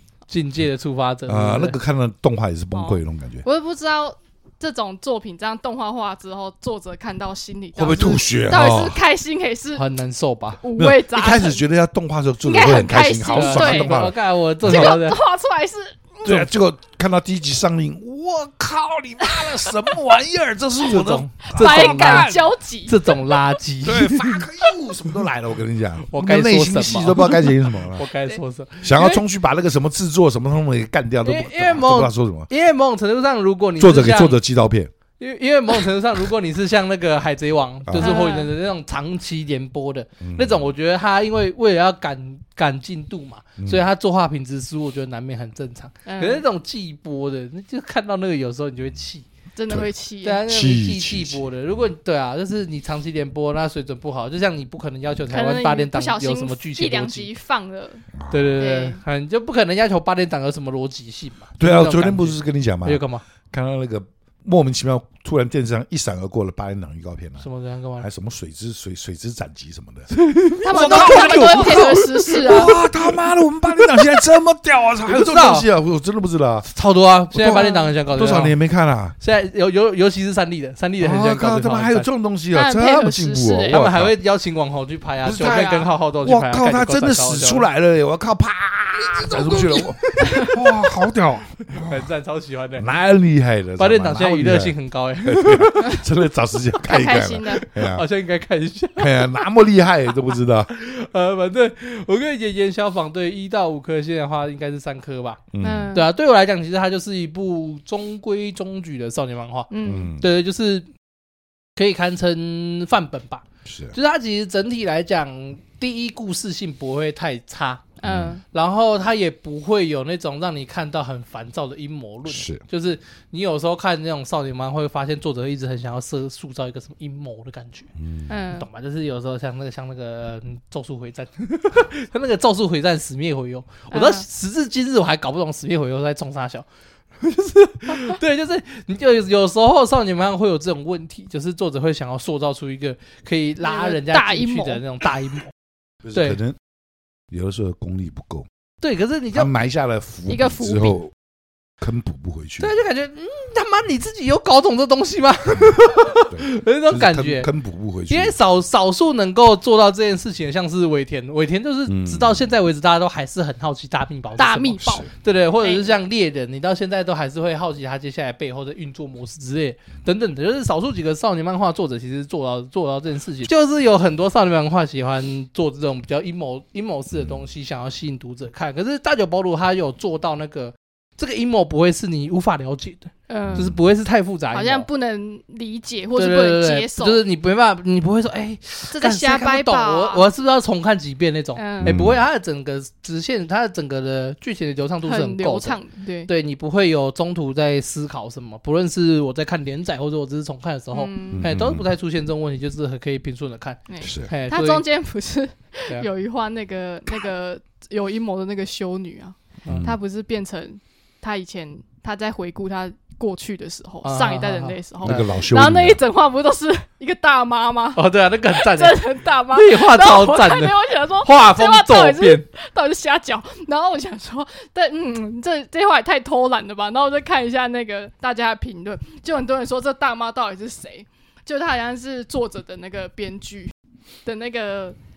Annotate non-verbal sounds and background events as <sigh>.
境界的触发者呃对不那对哦个看到动画也是崩溃那种感觉。我也不知道这种作品这样动画化之后，作者看到心里会到不底会是吐血到啊？底是开心还是很难受吧？五没有味一杂开始陈？觉得要动画的时候做的应该会很开开心，好心爽啊，对动画 <laughs> 我了。看我这结种果的画出来是对啊，结果看到第一集上映，我靠，你妈的什么玩意儿？这是我这的种这百种感垃交集。 <laughs> 这种垃圾，对 fuck you，什么都来了。我跟你讲，我该说内什心么戏都不知道该写什么 <laughs> 我了，该说什么？想要冲去把那个什么制作什么他们给干掉，都不因都为不因为知某道说什么。因为某种程度上，如果你是作者给像作者寄刀片，因为因为某种程度上，如果你是像那个《海贼王》，啊就是《火影忍者》那种长期连播的嗯那种，我觉得他因为为了要赶赶进度嘛，嗯所以他作画品质失误，我觉得难免很正常。可是那嗯，种季播的，那就看到那个有时候你就会气，真的会气对啊，耶，那种气季气季播的，如果对啊，就是你长期连播，那水准不好，就像你不可能要求台湾八可能点你不档小心有什么剧一情两逻辑集，放了，对对对对，嗯，你就不可能要求八点档有什么逻辑性嘛。对就啊，那种昨天感不觉是跟你讲吗还？有干嘛？看到那个莫名其妙突然电视上一闪而过了八连档预告片啊，什么人干嘛还？什么水之水水之斩击什么的。他们都他们都会配合时事啊。哇，他妈的，我们八连档现在这么屌啊！还有这种东西啊？我真的不知道啊，超多啊！现在多八点档很想搞这多少样年没看了。现在尤尤尤其是三立的，三立的很喜我欢搞靠，他这种妈还有这种东西啊！他这很配合么进时步事哦欸，我他们还靠会邀请网红去拍啊，不是九妹跟浩浩都有去我拍啊。靠，感觉他够真的搞笑使出，来了耶！我靠，啪，转出去了！我哇，好屌，啊很赞，超喜欢的。蛮厉害的。 <laughs> 八点档现在蛮娱厉害乐性很高哎，真的找时间太看一 <laughs> 开看心了。了，哎呀好，像应该看一下。哎呀，那么厉害都不知道。 <laughs> 呃，反正我跟炎炎消防队一到五颗星的话，应该是三颗吧。嗯 <laughs> 嗯，对啊，对我来讲，其实它就是一部中规中矩的少年漫画。嗯，嗯，对，就是可以堪称范本吧。是就是它其实整体来讲，第一故事性不会太差，嗯然后它也不会有那种让你看到很烦躁的阴谋论。是，就是你有时候看那种少年漫，会发现作者一直很想要设塑造一个什么阴谋的感觉，嗯你嗯懂吧？就是有时候像那个像那个、嗯咒术回战》， <laughs> 他那个《咒术回战》死灭回游，我到嗯时至今日我还搞不懂死灭回游在冲啥小。 <laughs> 就是，对，就是你就有时候少年漫会有这种问题，就是作者会想要塑造出一个可以拉人家大进阴去谋的那种大阴谋。就是对可能有的时候功力不够，对，可是你就他埋下了伏笔一个伏笔之后，坑补不回去，对，就感觉嗯，他妈你自己有搞懂这东西吗？对，<laughs> <laughs> 有那就种是感坑觉。坑补不回去因。为少少数能够做到这件事情的，像是尾田，尾田就是嗯直到现在为止，大家都还是很好奇大密宝是什么大密是报，对对，或者是像猎人，你到现在都还是会好奇他接下来背后的运作模式之类等等的，就是少数几个少年漫画作者其实做到做到这件事情，就是有很多少年漫画喜欢做这种比较阴谋阴谋式的东西，想要吸引读者看。可是大久保鲁他有做到那个。这个阴谋不会是你无法了解的，嗯就是不会是太复杂阴谋，好像不能理解或对是对不能对对接受，就是你没办法，你不会说，哎，这在瞎掰吧？我我是不是要重看几遍那种？哎、嗯嗯不会，它的整个直线，它的整个的剧情的流畅度是很够流的。畅，对，对你不会有中途在思考什么，不论是我在看连载或者我只是重看的时候，嗯，哎、都不太出现这种问题，就是很可以平顺的看。哎是哎，他所以中间不是对啊有一话那个那个有阴谋的那个修女啊，嗯她不是变成她以前她在回顾她过去的时候啊，上一代人类的时候啊啊，那个老修女然啊，后那一整话不都是一个大妈吗？哦，对啊，那个很赞真的，人大妈。那画然后超我赞看的没，有，我想说画风骤这变，到底是瞎讲。然后我想说，但嗯，这这话也太偷懒了吧。然后我就看一下那个大家的评论，就很多人说这大妈到底是谁？就她好像是作者的那个编剧的那个，